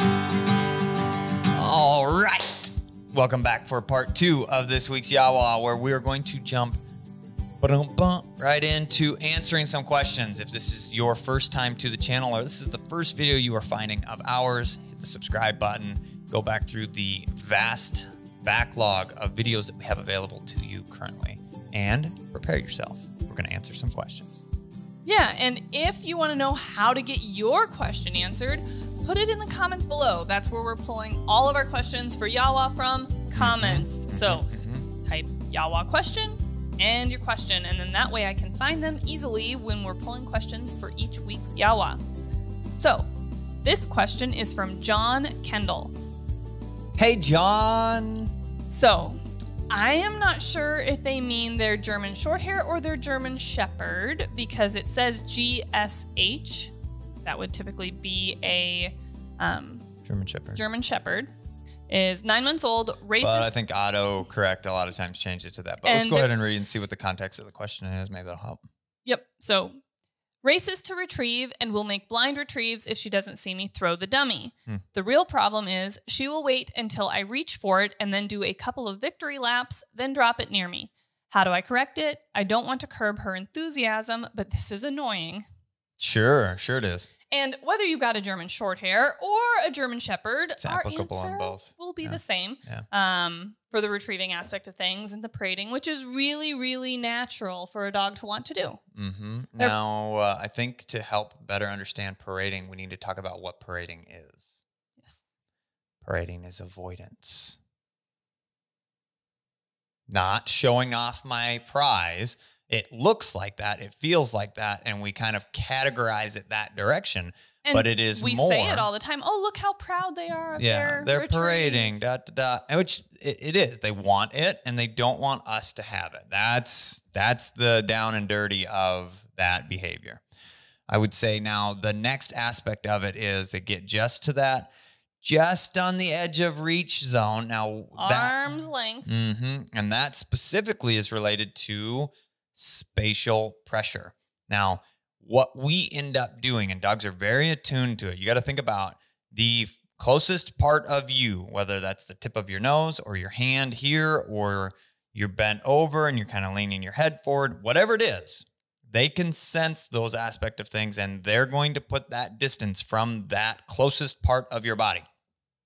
All right. Welcome back for part two of this week's Yawa, where we are going to jump right into answering some questions. If this is your first time to the channel or this is the first video you are finding of ours, hit the subscribe button. Go back through the vast backlog of videos that we have available to you currently and prepare yourself. We're going to answer some questions. Yeah, and if you want to know how to get your question answered, put it in the comments below. That's where we're pulling all of our questions for Yawa from comments. Mm-hmm. So mm-hmm. type Yawa question and your question, and then that way I can find them easily when we're pulling questions for each week's Yawa. So this question is from John Kendall. Hey, John. So I am not sure if they mean their German Shorthair or their German Shepherd because it says GSH that would typically be a um, German Shepherd. German Shepherd is nine months old, racist. But I think auto correct a lot of times changes to that. But let's go ahead and read and see what the context of the question is. Maybe that'll help. Yep. So races to retrieve and will make blind retrieves if she doesn't see me throw the dummy. Hmm. The real problem is she will wait until I reach for it and then do a couple of victory laps, then drop it near me. How do I correct it? I don't want to curb her enthusiasm, but this is annoying. Sure, sure it is. And whether you've got a German short hair or a German shepherd, it's our answer will be yeah. the same yeah. um, for the retrieving aspect of things and the parading, which is really, really natural for a dog to want to do. Mm-hmm. Now, uh, I think to help better understand parading, we need to talk about what parading is. Yes. Parading is avoidance. Not showing off my prize it looks like that, it feels like that, and we kind of categorize it that direction. And but it is we more. say it all the time. Oh, look how proud they are of yeah, their they're retrieve. parading, da da da. Which it, it is. They want it, and they don't want us to have it. That's that's the down and dirty of that behavior. I would say now the next aspect of it is to get just to that, just on the edge of reach zone. Now arms that, length, mm-hmm, and that specifically is related to spatial pressure. Now, what we end up doing, and dogs are very attuned to it, you got to think about the closest part of you, whether that's the tip of your nose or your hand here, or you're bent over and you're kind of leaning your head forward, whatever it is, they can sense those aspect of things and they're going to put that distance from that closest part of your body.